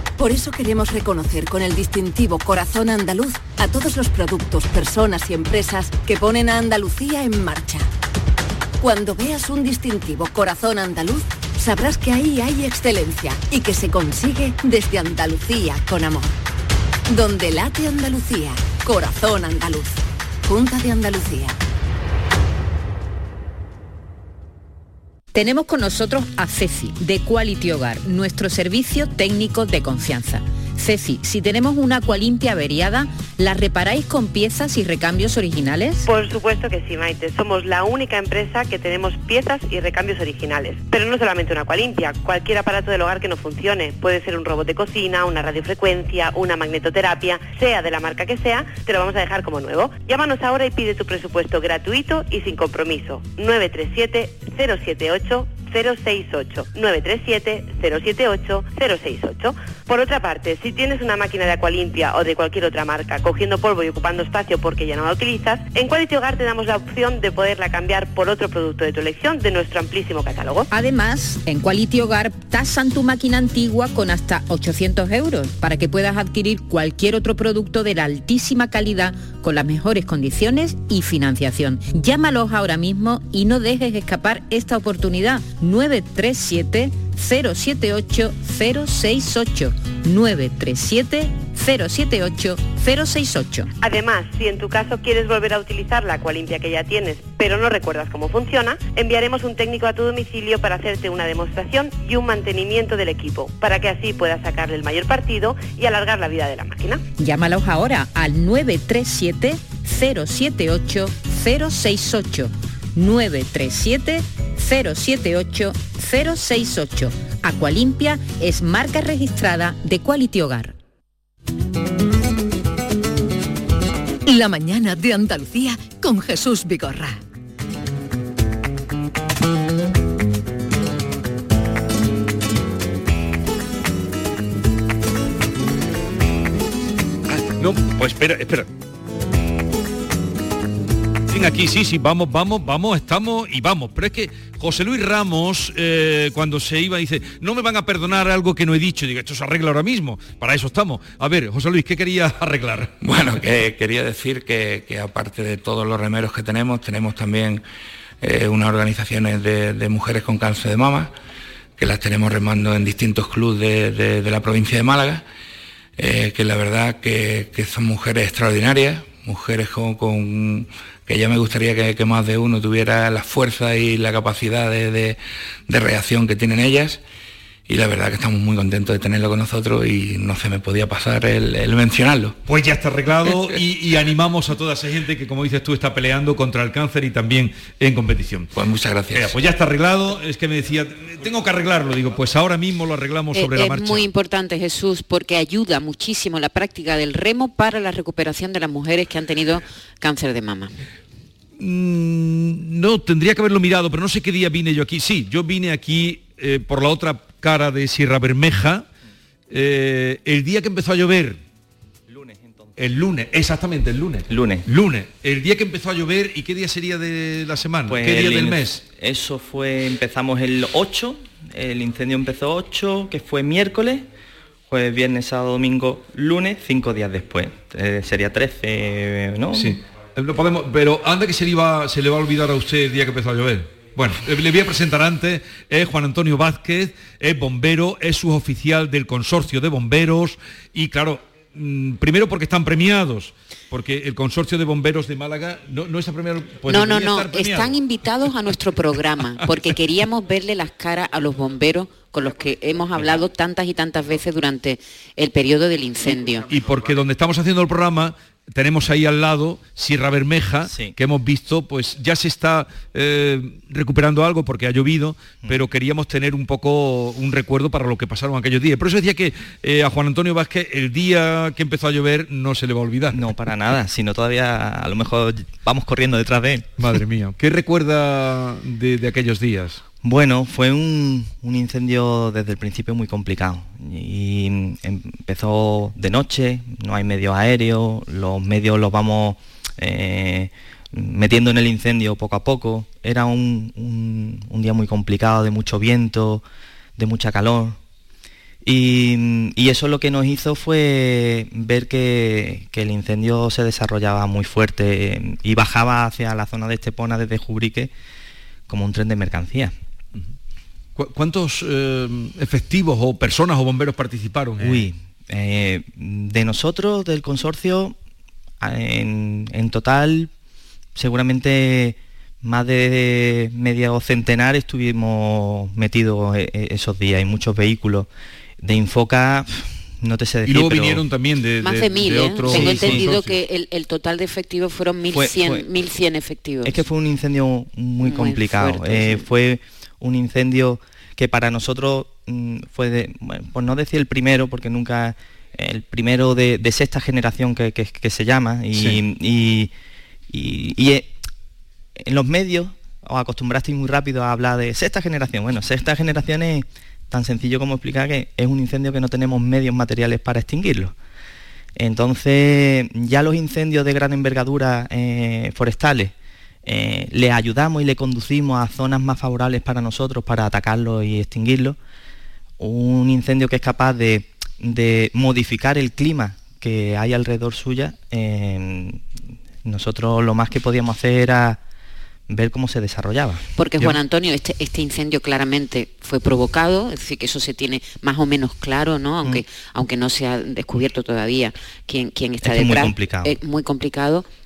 Por eso queremos reconocer con el distintivo Corazón Andaluz a todos los productos, personas y empresas que ponen a Andalucía en marcha. Cuando veas un distintivo Corazón Andaluz, sabrás que ahí hay excelencia y que se consigue desde Andalucía con amor. Donde late Andalucía, Corazón Andaluz. Junta de Andalucía. Tenemos con nosotros a Ceci, de Quality Hogar, nuestro servicio técnico de confianza. Ceci, si tenemos una Aqualimpia averiada, ¿la reparáis con piezas y recambios originales? Por supuesto que sí, Maite. Somos la única empresa que tenemos piezas y recambios originales. Pero no solamente una Aqualimpia, cualquier aparato del hogar que no funcione. Puede ser un robot de cocina, una radiofrecuencia, una magnetoterapia, sea de la marca que sea, te lo vamos a dejar como nuevo. Llámanos ahora y pide tu presupuesto gratuito y sin compromiso. 937 078 068 937 078 068. Por otra parte, si tienes una máquina de Aqualimpia o de cualquier otra marca cogiendo polvo y ocupando espacio porque ya no la utilizas, en Quality Hogar te damos la opción de poderla cambiar por otro producto de tu elección de nuestro amplísimo catálogo. Además, en Quality Hogar tasan tu máquina antigua con hasta 800 euros para que puedas adquirir cualquier otro producto de la altísima calidad con las mejores condiciones y financiación. Llámalos ahora mismo y no dejes escapar esta oportunidad. 937 078 068 937 078 068. Además, si en tu caso quieres volver a utilizar la Aqualimpia que ya tienes, pero no recuerdas cómo funciona, enviaremos un técnico a tu domicilio para hacerte una demostración y un mantenimiento del equipo, para que así puedas sacarle el mayor partido y alargar la vida de la máquina. Llámalos ahora al 937 078 068. 937 078 068. Aqualimpia es marca registrada de Quality Hogar. La mañana de Andalucía con Jesús Vigorra. No, pues espera, espera. Aquí, sí, sí, vamos, vamos, vamos, estamos y vamos. Pero es que José Luis Ramos, eh, cuando se iba, dice, no me van a perdonar algo que no he dicho. Digo, esto se arregla ahora mismo. Para eso estamos. A ver, José Luis, ¿qué quería arreglar? Bueno, que quería decir que, aparte de todos los remeros que tenemos, tenemos también eh, unas organizaciones de, mujeres con cáncer de mama, que las tenemos remando en distintos clubes de, la provincia de Málaga, eh, que la verdad que son mujeres extraordinarias, mujeres con, que ya me gustaría que, que más de uno tuviera la fuerza y la capacidad de- de reacción que tienen ellas. Y la verdad que estamos muy contentos de tenerlo con nosotros y no se me podía pasar el- el mencionarlo. Pues ya está arreglado y, y animamos a toda esa gente que, como dices tú, está peleando contra el cáncer y también en competición. Pues muchas gracias. Pues ya está arreglado. Es que me decía, tengo que arreglarlo. Digo, pues ahora mismo lo arreglamos Eh, sobre la es marcha. muy importante, Jesús, porque ayuda muchísimo la práctica del remo para la recuperación de las mujeres que han tenido cáncer de mama. Mm, no, tendría que haberlo mirado, pero no sé qué día vine yo aquí. Sí, yo vine aquí eh, por la otra cara de Sierra Bermeja eh, el día que empezó a llover. El lunes, exactamente, el lunes. Lunes. Lunes. El día que empezó a llover, ¿y qué día sería de la semana? Pues ¿Qué día el del mes? Eso fue, empezamos el 8, el incendio empezó 8, que fue miércoles, jueves, viernes, sábado, domingo, lunes, cinco días después. Eh, sería 13, ¿no? Sí. No podemos, pero anda que se le, iba, se le va a olvidar a usted el día que empezó a llover. Bueno, eh, le voy a presentar antes, es Juan Antonio Vázquez, es bombero, es suboficial del consorcio de bomberos y claro, mm, primero porque están premiados, porque el consorcio de bomberos de Málaga no, no está premiado. pues no, no, no, están invitados a nuestro programa porque queríamos verle las caras a los bomberos con los que hemos hablado tantas y tantas veces durante el periodo del incendio. Y porque donde estamos haciendo el programa tenemos ahí al lado Sierra Bermeja, que hemos visto, pues ya se está eh, recuperando algo porque ha llovido, Mm. pero queríamos tener un poco un recuerdo para lo que pasaron aquellos días. Por eso decía que eh, a Juan Antonio Vázquez el día que empezó a llover no se le va a olvidar. No, para nada, sino todavía a lo mejor vamos corriendo detrás de él. Madre mía, ¿qué recuerda de, de aquellos días? Bueno, fue un, incendio desde el principio muy complicado y empezó de noche, no hay medios aéreos, los medios los vamos eh, metiendo en el incendio poco a poco. Era un, día muy complicado, de mucho viento, de mucha calor. Y, y eso lo que nos hizo fue ver que, que el incendio se desarrollaba muy fuerte eh, y bajaba hacia la zona de Estepona desde Jubrique como un tren de mercancías. ¿Cu- ¿Cuántos eh, efectivos o personas o bomberos participaron? Uy, eh, de nosotros, del consorcio, en, en total, seguramente más de medio centenar estuvimos metidos e- e- esos días, y muchos vehículos. De Infoca, no te sé decir. Y luego pero- vinieron también de, Más de mil, ¿eh? otro Tengo entendido consorcio. que el, el total de efectivos fueron 1.100 Fue- fue- 1100 efectivos. Es que fue un incendio muy, Muy complicado. fuerte, Eh, sí. Fue un incendio que para nosotros mm, fue, de, bueno, por no decir el primero, porque nunca el primero de, de sexta generación que, que- que se llama y, Sí. y- y- y, eh, en los medios os acostumbrasteis muy rápido a hablar de sexta generación. Bueno, sexta generación es tan sencillo como explicar que es un incendio que no tenemos medios materiales para extinguirlo. Entonces, ya los incendios de gran envergadura eh, forestales, eh, les ayudamos y le conducimos a zonas más favorables para nosotros para atacarlos y extinguirlos. Un incendio que es capaz de, de modificar el clima que hay alrededor suya, eh, nosotros lo más que podíamos hacer era ver cómo se desarrollaba. Porque Juan Antonio, este, este incendio claramente fue provocado, es decir, que eso se tiene más o menos claro, ¿no? Aunque, Mm. aunque no se ha descubierto todavía quién, quién está Es muy detrás. complicado. Es muy complicado.